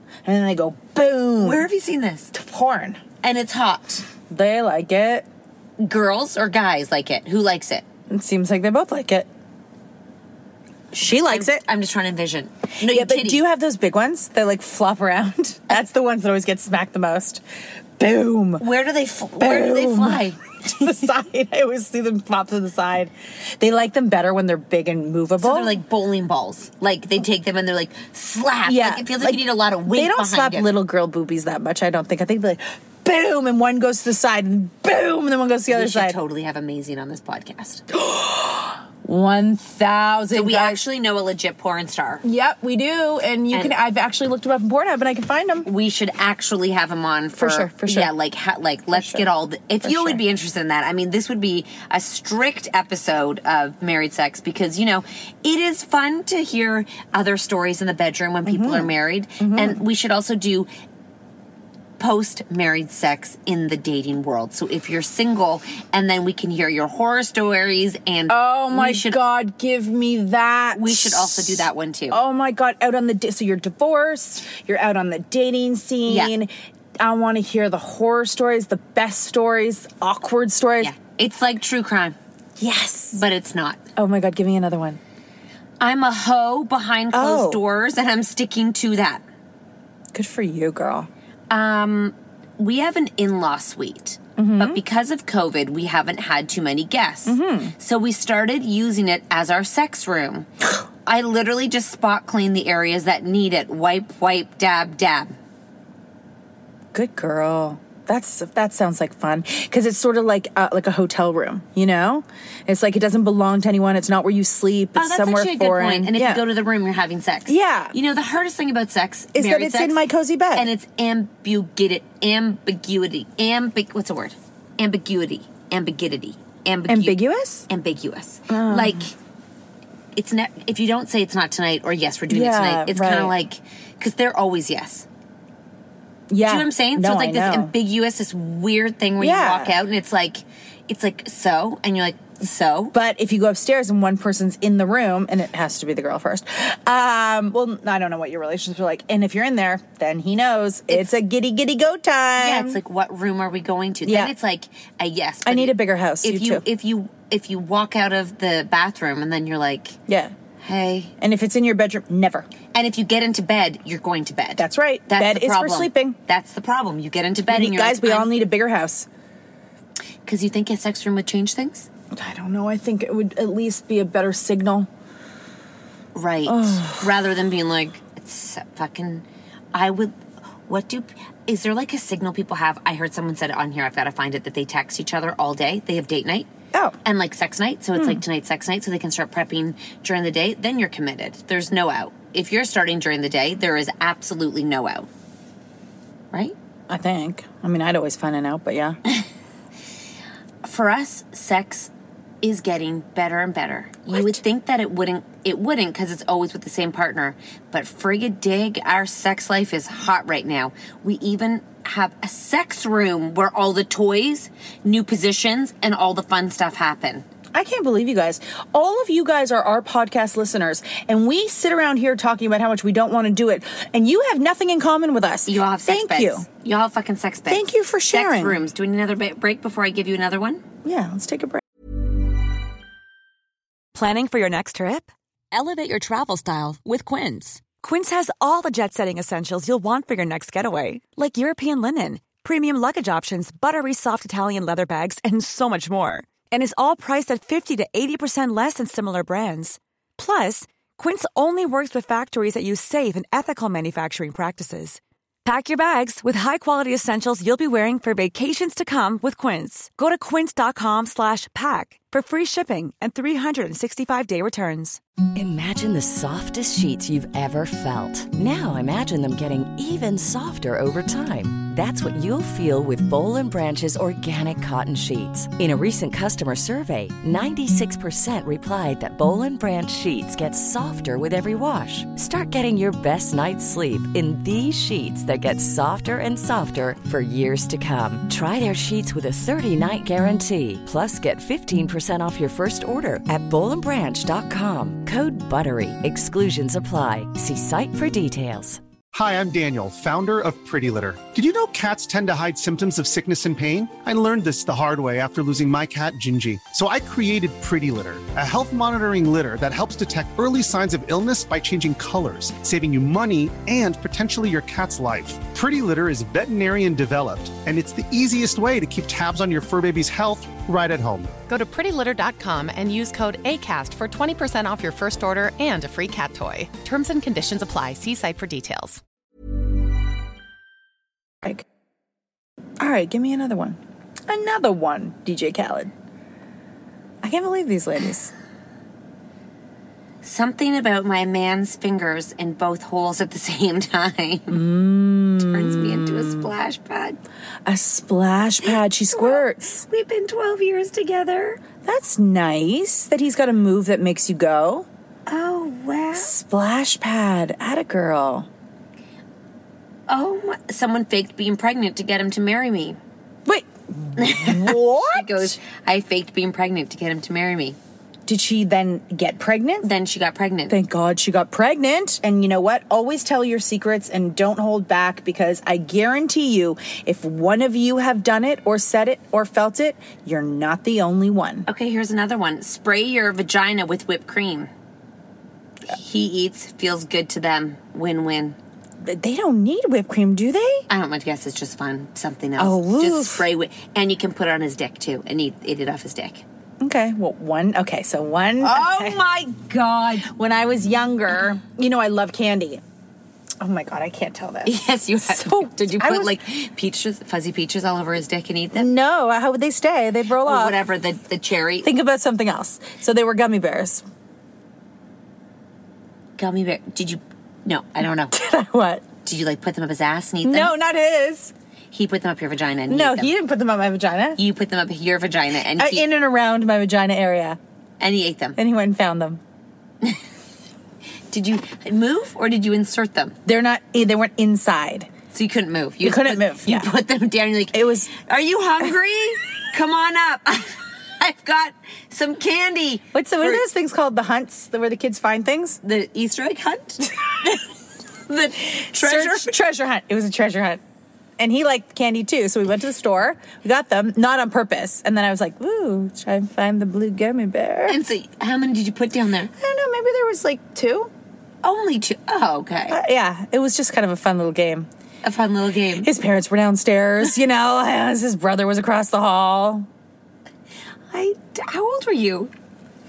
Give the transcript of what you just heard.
then they go boom. Where have you seen this? Porn. And it's hot. They like it. Girls or guys like it? Who likes it? It seems like they both like it. She likes it. I'm just trying to envision. yeah, No, you but titties. do you have those big ones that like flop around? That's the ones that always get smacked the most. Boom. Where do they fl- where do they Boom. fly? to the side. I always see them flop to the side. They like them better when they're big and movable. So they're like bowling balls. Like they take them and they're like slap. yeah, Like it feels like, you need a lot of weight. They don't behind slap it. little girl boobies that much. I don't think. I think they like boom, and one goes to the side, and boom, and then one goes to the We other should side. Totally have amazing on this podcast. One thousand. so we guys. actually know a legit porn star. Yep, we do, and you And- can. I've actually looked them up in Pornhub, and I can find them. We should actually have him on for, For sure, for sure. Yeah, like ha- like let's get all. The, if you would be interested in that, I mean, this would be a strict episode of married sex because you know it is fun to hear other stories in the bedroom when people Mm-hmm. are married, and we should also do post married sex in the dating world. So if you're single, and then we can hear your horror stories and Oh we my should- god, give me that. we should also do that one too. Oh my god, out on the da- so you're divorced, you're out on the dating scene. Yeah. I want to hear the horror stories, the best stories, awkward stories. Yeah, it's like true crime, Yes. but it's not. Oh my god, give me another one. I'm a hoe behind closed Oh. doors, and I'm sticking to that. Good for you, girl. Um, we have an in-law suite, but because of COVID, we haven't had too many guests. So we started using it as our sex room. I literally just spot clean the areas that need it. Wipe, wipe, dab, dab. Good girl. That's that sounds like fun because it's sort of like uh, like a hotel room, you know. It's like it doesn't belong to anyone. It's not where you sleep. It's oh, that's somewhere actually a good foreign. point. And if yeah. you go to the room, you're having sex. Yeah. You know, the hardest thing about sex Is that married it's sex, in my cozy bed. and it's ambiguity, ambiguity, ambig. What's the word? Ambiguity, ambiguity, ambigu- ambiguous, Ah. ambiguous. Like it's not if you don't say it's not tonight or yes we're doing Yeah, it tonight. It's kind right. of like because they're always yes. yeah. Do you know what I'm saying? No, so it's like I this know. ambiguous, this weird thing where Yeah. you walk out and it's like it's like so, and you're like So, but if you go upstairs and one person's in the room, and it has to be the girl first. Um, well, I don't know what your relationships are like, and if you're in there, then he knows it's, a giddy giddy go time. Yeah, it's like what room are we going to? Yeah. Then it's like a yes. I but need it- a bigger house. you If you too. if you if you walk out of the bathroom and then you're like, yeah, hey, and if it's in your bedroom, never. And if you get into bed, you're going to bed. That's right. That's Bed the is for problem. sleeping. That's the problem. You get into bed and you're guys, like, we all need a bigger house. Because you think a sex room would change things, I don't know. I think it would at least be a better signal. right? Ugh. Rather than being like, it's fucking. I would. What do? Is there like a signal people have? I heard someone said it on here. I've got to find it that they text each other all day. They have date night. Oh. And like sex night, so it's Hmm. like tonight's sex night, so they can start prepping during the day. Then you're committed. There's no out. If you're starting during the day, there is absolutely no out. Right? I think. I mean, I'd always find it out, but yeah. for us sex is getting better and better you would think that it wouldn't it wouldn't because it's always with the same partner but frigga dig our sex life is hot right now we even have a sex room where all the toys new positions and all the fun stuff happen I can't believe you guys. All of you guys are our podcast listeners, and we sit around here talking about how much we don't want to do it, and you have nothing in common with us. You all have Thank beds. you. you all fucking sex beds. Thank you for sharing. sex rooms do we need another ba- break before i give you another one Yeah, let's take a break. Planning for your next trip? Elevate your travel style with Quince. Quince has all the jet setting essentials you'll want for your next getaway, like European linen, premium luggage options, buttery soft Italian leather bags, and so much more. And is all priced at 50 to 80% less than similar brands. Plus, Quince only works with factories that use safe and ethical manufacturing practices. Pack your bags with high-quality essentials you'll be wearing for vacations to come with Quince. Go to quince.com/pack for free shipping and 365-day returns. Imagine the softest sheets you've ever felt. Now imagine them getting even softer over time. That's what you'll feel with Bowl and Branch's organic cotton sheets. In a recent customer survey, 96% replied that Bowl and Branch sheets get softer with every wash. Start getting your best night's sleep in these sheets that get softer and softer for years to come. Try their sheets with a 30-night guarantee. Plus, get 15% off your first order at bowlandbranch.com. Code BUTTERY. Exclusions apply. See site for details. Hi, I'm Daniel, founder of Pretty Litter. Did you know cats tend to hide symptoms of sickness and pain? I learned this the hard way after losing my cat, Gingy. So I created Pretty Litter, a health monitoring litter that helps detect early signs of illness by changing colors, saving you money and potentially your cat's life. Pretty Litter is veterinarian developed, and it's the easiest way to keep tabs on your fur baby's health right at home. Go to prettylitter.com and use code ACAST for 20% off your first order and a free cat toy. Terms and conditions apply. See site for details. All right, give me another one. Another one, DJ Khaled. I can't believe these ladies. something about my man's fingers in both holes at the same time Mm. turns me into a splash pad A splash pad. She squirts. We've been 12 years together. That's nice that he's got a move that makes you go. Oh, wow. Splash pad. At a girl. Oh, my, someone faked being pregnant to get him to marry me. Wait, what? she goes, I faked being pregnant to get him to marry me. Did she then get pregnant? Then she got pregnant. Thank God she got pregnant. And you know what? Always tell your secrets and don't hold back because I guarantee you, if one of you have done it or said it or felt it, you're not the only one. Uh, Okay, here's another one. Spray your vagina with whipped cream. He eats, feels good to them. Win win. They don't need whipped cream, do they? I don't know. I guess it's just fun. Something else. Oh, oof. just spray with, and you can put it on his dick too, and eat, eat it off his dick. Okay, well, one. Okay, so one. Oh my God. When I was younger, you know, I love candy. Oh my God, I can't tell this. Yes, you had. did you I put was- like peaches, fuzzy peaches, all over his dick and eat them? No, how would they stay? They roll Or off. Oh, whatever the the cherry Think about something else. So they were gummy bears. gummy bear. Did you? No, I don't know. what? Did you like put them up his ass and eat them? No, not his. He put them up your vagina. And No, ate them. he didn't put them on my vagina. You put them up your vagina and Uh, he, in and around my vagina area. and he ate them. And he went and found them. Did you move or did you insert them? They're not. eh, They weren't inside. So you couldn't move. You just couldn't put- move, You yeah. put them down. You're like, it was. Are you hungry? Come on up. I I've got some candy. What's the, what are those things called? The hunts, the, where the kids find things? The Easter egg hunt? the treasure treasure hunt. It was a treasure hunt. And he liked candy too, so we went to the store. We got them, not on purpose. And then I was like, "Ooh, try and find the blue gummy bear." And so, how many did you put down there? I don't know. Maybe there was like two. Only two. Oh, okay. Uh, yeah, it was just kind of a fun little game. A fun little game. His parents were downstairs, you know. as his brother was across the hall. I. How old were you?